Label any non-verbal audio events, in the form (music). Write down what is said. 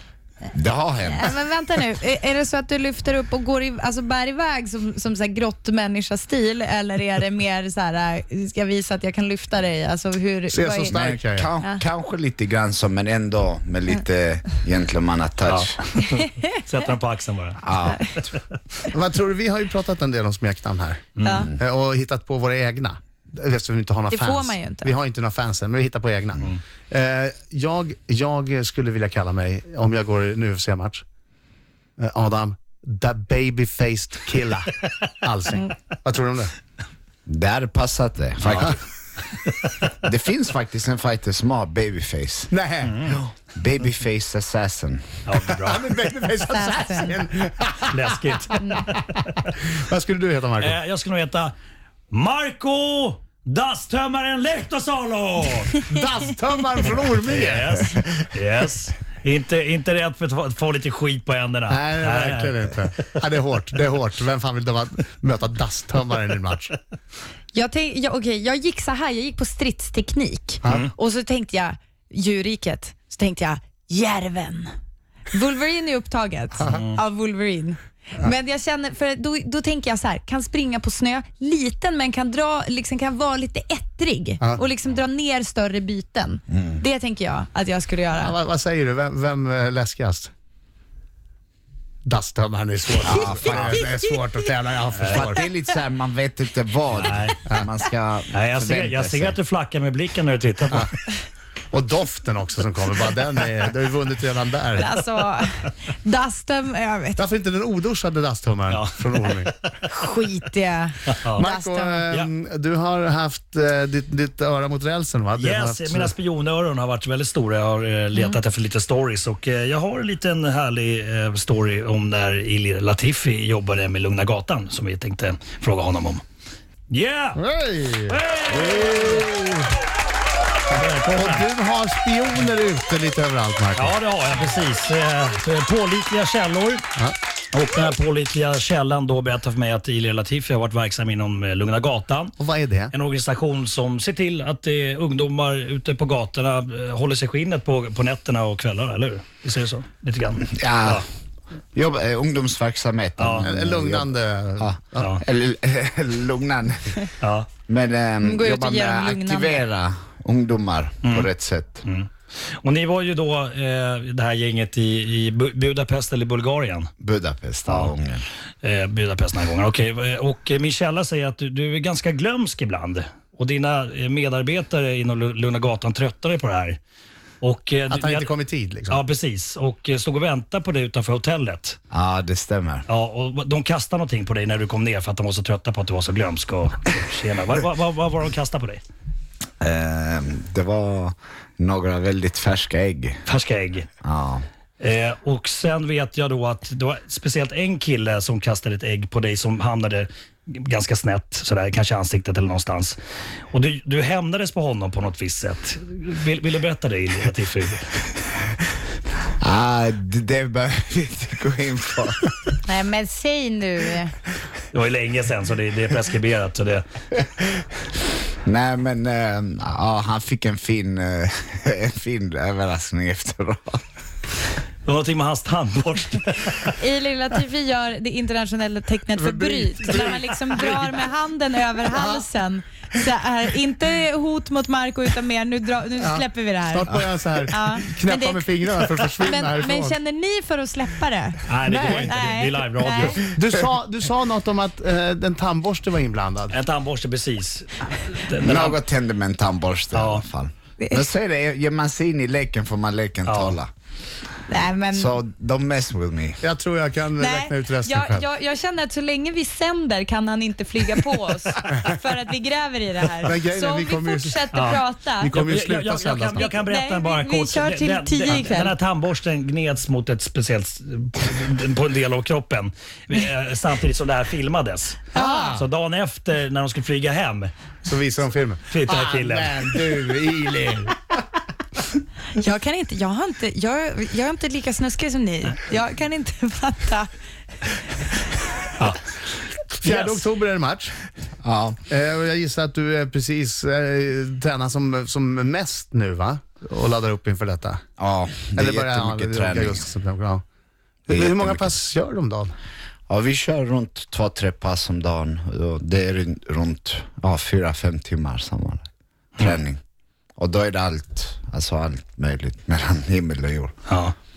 Det har hänt. Äh, Men vänta nu, är är det så att du lyfter upp och går i, alltså bär iväg som, som så här grottmänniska-stil eller är det mer så här, äh, ska jag visa att jag kan lyfta dig? Alltså hur, Se vad så är- stark. Nej, Starkare. kan, Kanske lite grann så, men ändå med lite gentlemannatouch. Ja. Sätter den på axeln bara. Vad tror du? Vi har ju pratat en del om smeknamn här Ja. Eh, och hittat på våra egna. Eftersom vi inte har några Det får fans. man ju inte. Vi har inte några fans än, men vi hittar på egna. Eh, jag, jag skulle vilja kalla mig, om jag går i en UFC-match, eh, Adam, the baby-faced killa Alsing. Mm. Vad tror du om det? Där passat det faktiskt. det finns faktiskt en fighter som har babyface. Nej. Babyface assassin. Ja, det är bra. Babyface assassin. Läskigt. (laughs) Vad skulle du heta, Marco? Eh, jag skulle nog heta Marco Dasstömmaren Lehtosalo! Dasstömmaren från (laughs) Orminge. Yes, yes. Inte, inte rädd för att få- få lite skit på händerna. Nej, det är verkligen inte. Ja, det är hårt. Det är hårt. Vem fan vill döma- möta dasstömmaren i en match? Jag, tänk, jag, okej, jag gick så här, jag gick på stridsteknik och så tänkte jag djurriket, så tänkte jag järven. Wolverine är upptaget av Wolverine. Men jag känner, för då, då tänker jag så här, kan springa på snö, liten men kan, dra, liksom kan vara lite ettrig Ja. och liksom dra ner större byten. Det tänker jag att jag skulle göra. Ja, vad, vad säger du? Vem, vem är läskigast? Dastam, han är svår. Ja, fan. Det är svårt att tävla, jag För förstår. att det är lite så här, man vet inte vad man ska Nej, jag, ser, förvänta jag ser sig. att du flackar med blicken när du tittar på Och doften också som kommer, bara den är, du har ju vunnit redan där. Alltså, Dustin, jag vet Varför inte den oduschade dasstumlaren Ja. från Orming? skitiga Marco, Dustin. ehm, du har haft eh, ditt, ditt öra mot rälsen va? Du har Yes, haft, mina spionöron har varit väldigt stora. Jag har Mm. eh, letat efter lite stories och eh, jag har en liten härlig eh, story om när Ilir Latifi jobbade med Lugna Gatan som vi tänkte fråga honom om. Yeah! Hej! Och Välkomna! du har spioner ute lite överallt Marco. Ja, det har jag precis. Eh, eh, Pålitliga källor. Ja. Och den här pålitliga källan då berättar för mig att Ilir Latifi har varit verksam inom eh, Lugna Gatan. Och vad är det? En organisation som ser till att eh, ungdomar ute på gatorna eh, håller sig skinnet på, på nätterna och kvällarna, eller hur? Vi säger så? Lite grann. Ja. Jobb, eh, ungdomsverksamheten. Ja. Eh, Lugnande. Ja. Ja. Eller eh, (laughs) lugnande. Ja. Men ehm, gå ut och jobba ge med dem att lugnande. aktivera ungdomar Mm. på rätt sätt. Och ni var ju då eh, det här gänget i, i Bu- Budapest eller Bulgarien. Budapest, ja. Ungern. Eh, Budapest den här gången. Okej, eh, och eh, min källa säger att du, du är ganska glömsk ibland. Och dina eh, medarbetare inom Lu- Lugna Gatan tröttar dig på det här. Och, eh, Att du- han inte kom i tid liksom. Ja, precis. Och eh, stod och väntade på dig utanför hotellet. Ja, det stämmer. Ja, och de kastade någonting på dig när du kom ner för att de var så trötta på att du var så glömsk. Och, tjena. Vad vad- vad- vad var de kastade på dig? Ehm, det var några väldigt färska ägg. Färska ägg. Ja. Eh, och sen vet jag då att det var speciellt en kille som kastade ett ägg på dig som hamnade ganska snett, sådär, kanske i ansiktet eller någonstans. Och du, du hämnades på honom på något visst sätt. Vill, vill du berätta det, Ilja Tiffy? Ah, det, det behöver vi inte gå in på. Nej men säg nu. Det var ju länge sedan så det, det är preskriberat. Så det, Nej, men ehm, ja, han fick en fin, eh, (laughs) en fin överraskning efteråt. det var någonting med hans tandborste. I Lilla TV gör det internationella tecknet för bryt. När man liksom drar med handen över halsen. Så här, inte hot mot Marco utan mer nu, dra, nu släpper vi det här. Snart börjar jag så här (laughs) Ja. Men knäppa det- med fingrarna för att försvinna Men, härifrån. men känner ni för att släppa det? Nej, det går inte. Det, det är Nej. live-radio. Nej. Du sa, du sa något om att eh, en tandborste var inblandad. En tandborste, precis. Den, den, Något hände med en tandborste i Ja. alla fall. Men så är det, ger man sig in i leken får man leken Ja. tala. Nej, men... Så don't mess with me. Jag tror jag kan Nej, räkna ut resten jag, själv. jag, jag känner att så länge vi sänder kan han inte flyga (laughs) på oss för att vi gräver i det Men grejen här. är, Så om vi vi kommer ju- fortsätter Ja. prata. Vi kommer ju Jag- sluta jag, jag, jag, sända kan, snart. jag kan berätta Nej, bara vi- vi kort. kör till Den- tio den, ikväll. Den här tandborsten gneds mot ett speciellt på en del av kroppen eh, samtidigt som det här filmades. Så dagen efter när de skulle flyga hem Ah! Så visar de filmen. tittade ah, killen. Men du, (laughs) Ili. Jag kan inte, jag har inte, jag, jag är inte lika snuskig som ni. Jag kan inte (laughs) fatta. 4 Yes. oktober är det match. Ja. Eh, och jag gissar att du är precis eh, tränar som, som mest nu va? Och laddar upp inför detta. Ja, det är jättemycket ja, träning. augusti, september, ja. Hur är många jättemycket. pass gör du om dagen? Ja, vi kör runt två, tre pass om dagen. Och Det är run- runt ja, fyra, fem timmar sammanlagt träning. Och då är det allt, alltså allt möjligt mellan himmel och jord. Ja.